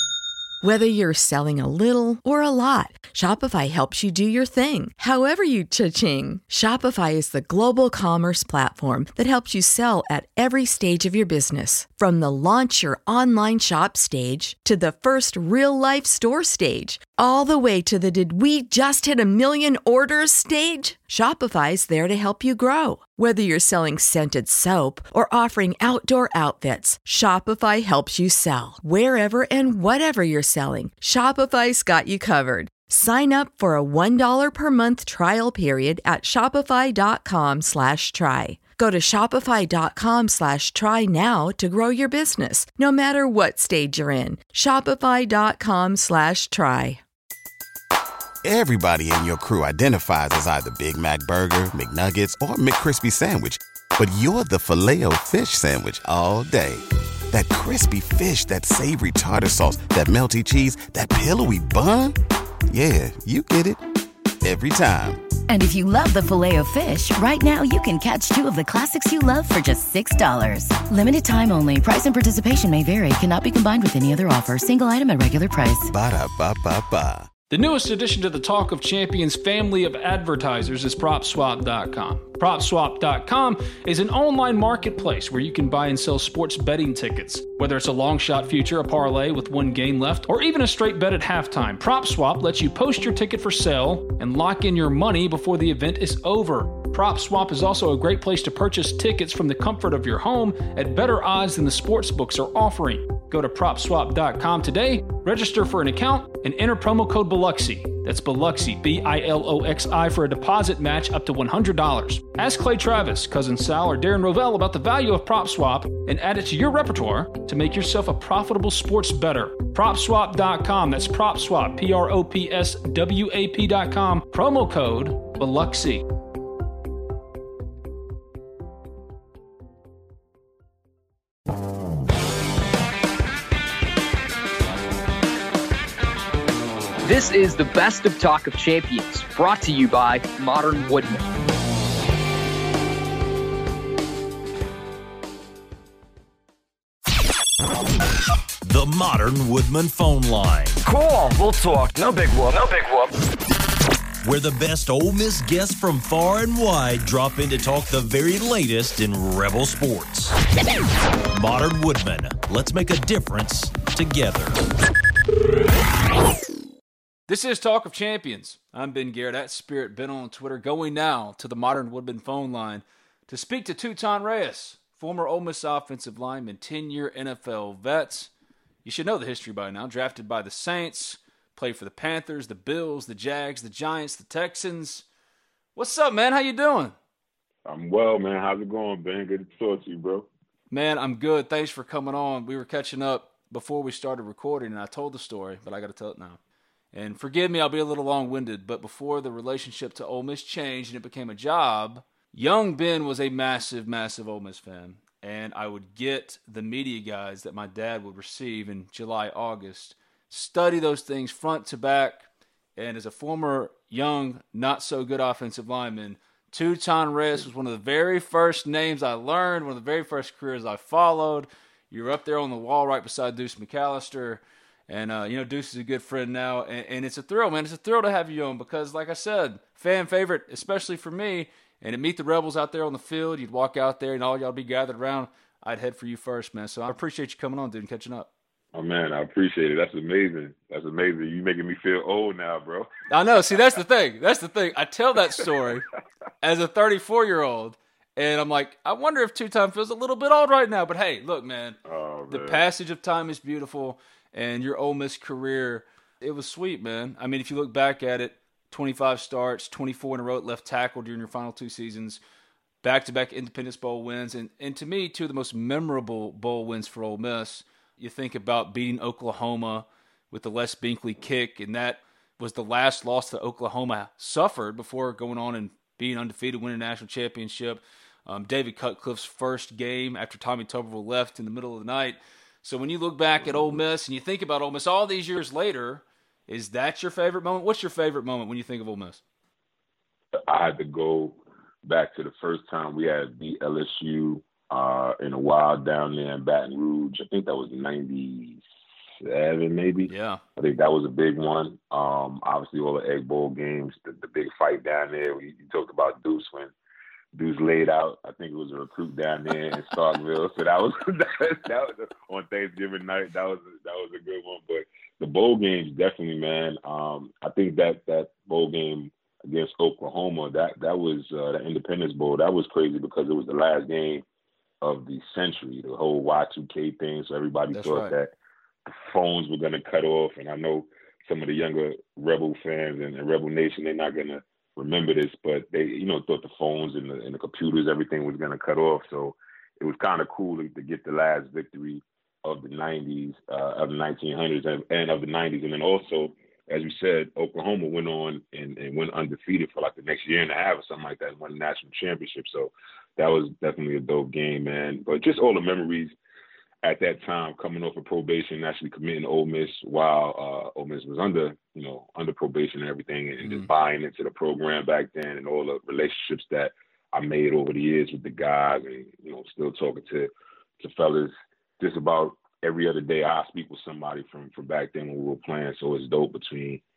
Whether you're selling a little or a lot, Shopify helps you do your thing, however you cha-ching. Shopify is the global commerce platform that helps you sell at every stage of your business. From the launch your online shop stage to the first real life store stage, all the way to the did we just hit a million orders stage. Shopify's there to help you grow. Whether you're selling scented soap or offering outdoor outfits, Shopify helps you sell. Wherever and whatever you're selling, Shopify's got you covered. Sign up for a $1 per month trial period at shopify.com slash try. Go to shopify.com slash try now to grow your business, no matter what stage you're in. Shopify.com slash try. Everybody in your crew identifies as either Big Mac Burger, McNuggets, or McCrispy Sandwich. But you're the filet fish Sandwich all day. That crispy fish, that savory tartar sauce, that melty cheese, that pillowy bun. Yeah, you get it. Every time. And if you love the filet of fish, right now you can catch two of the classics you love for just $6. Limited time only. Price and participation may vary. Cannot be combined with any other offer. Single item at regular price. Ba da ba ba ba. The newest addition to the Talk of Champions family of advertisers is PropSwap.com. PropSwap.com is an online marketplace where you can buy and sell sports betting tickets. Whether it's a long shot future, a parlay with one game left, or even a straight bet at halftime, PropSwap lets you post your ticket for sale and lock in your money before the event is over. PropSwap is also a great place to purchase tickets from the comfort of your home at better odds than the sports books are offering. Go to PropSwap.com today, register for an account, and enter promo code Biloxi. That's Biloxi, B I L O X I, for a deposit match up to $100. Ask Clay Travis, Cousin Sal, or Darren Rovell about the value of Prop Swap and add it to your repertoire to make yourself a profitable sports better. PropSwap.com. That's PropSwap, P R O P S W A P.com. Promo code Biloxi. This is the best of Talk of Champions, brought to you by Modern Woodmen. The Modern Woodmen phone line, Cool, we'll talk. No big whoop. No big whoop. where the best Ole Miss guests from far and wide drop in to talk the very latest in Rebel sports. Modern Woodmen, let's make a difference together. This is Talk of Champions. I'm Ben Garrett at Spirit Ben on Twitter. Going now to the Modern Woodmen phone line to speak to Tutan Reyes, former Ole Miss offensive lineman, 10 year NFL vets. You should know the history by now. Drafted by the Saints, played for the Panthers, the Bills, the Jags, the Giants, the Texans. What's up, man? How you doing? I'm well, man. How's it going, Ben? Good to talk to you, bro. Man, I'm good. Thanks for coming on. We were catching up before we started recording, and I told the story, but I got to tell it now. And forgive me, I'll be a little long winded, but before the relationship to Ole Miss changed and it became a job, young Ben was a massive, massive Ole Miss fan. And I would get the media guides that my dad would receive in July, August, study those things front to back. And as a former young, not so good offensive lineman, Tutan Reyes was one of the very first names I learned, one of the very first careers I followed. You were up there on the wall right beside Deuce McAllister. And, uh, you know, Deuce is a good friend now. And, and it's a thrill, man. It's a thrill to have you on because, like I said, fan favorite, especially for me. And to meet the Rebels out there on the field, you'd walk out there and all y'all be gathered around. I'd head for you first, man. So I appreciate you coming on, dude, and catching up. Oh man, I appreciate it. That's amazing. That's amazing. You making me feel old now, bro. I know. See, that's the thing. That's the thing. I tell that story as a 34 year old, and I'm like, I wonder if Tutan feels a little bit old right now. But hey, look, man, Oh man. the passage of time is beautiful, and your Ole Miss career, it was sweet, man. I mean, if you look back at it, 25 starts, 24 in a row at left tackle during your final two seasons, back to back Independence Bowl wins, and, and to me, two of the most memorable bowl wins for Ole Miss. You think about beating Oklahoma with the Les Binkley kick, and that was the last loss that Oklahoma suffered before going on and being undefeated, winning a national championship. Um, David Cutcliffe's first game after Tommy Tuberville left in the middle of the night. So when you look back at Ole Miss and you think about Ole Miss all these years later, Is that your favorite moment? What's your favorite moment when you think of Ole Miss? I had to go back to the first time we had beat LSU uh, in a while down there in Baton Rouge. I think that was '97, maybe. Yeah. I think that was a big one. Um, obviously, all the Egg Bowl games, the, the big fight down there. We you talked about Deuce when Deuce laid out. I think it was a recruit down there in Starkville. So that was that, that was on Thanksgiving night. That was that was a good one. But the bowl games definitely, man. Um, I think that that bowl game against Oklahoma, that that was uh, the Independence Bowl. That was crazy because it was the last game of the century, the whole Y2K thing. So everybody That's thought right. that the phones were going to cut off. And I know some of the younger Rebel fans and, and Rebel Nation, they're not going to remember this, but they, you know, thought the phones and the, and the computers, everything was going to cut off. So it was kind of cool to, to get the last victory of the 90s, uh, of the 1900s, and, and of the 90s. And then also, as you said, Oklahoma went on and, and went undefeated for like the next year and a half or something like that, and won the national championship. So that was definitely a dope game, man. But just all the memories at that time, coming off of probation, actually committing to Ole Miss while uh, Ole Miss was under, you know, under probation and everything, and, and Mhm. just buying into the program back then, and all the relationships that I made over the years with the guys, and you know, still talking to to fellas just about every other day. I speak with somebody from from back then when we were playing, so it's dope between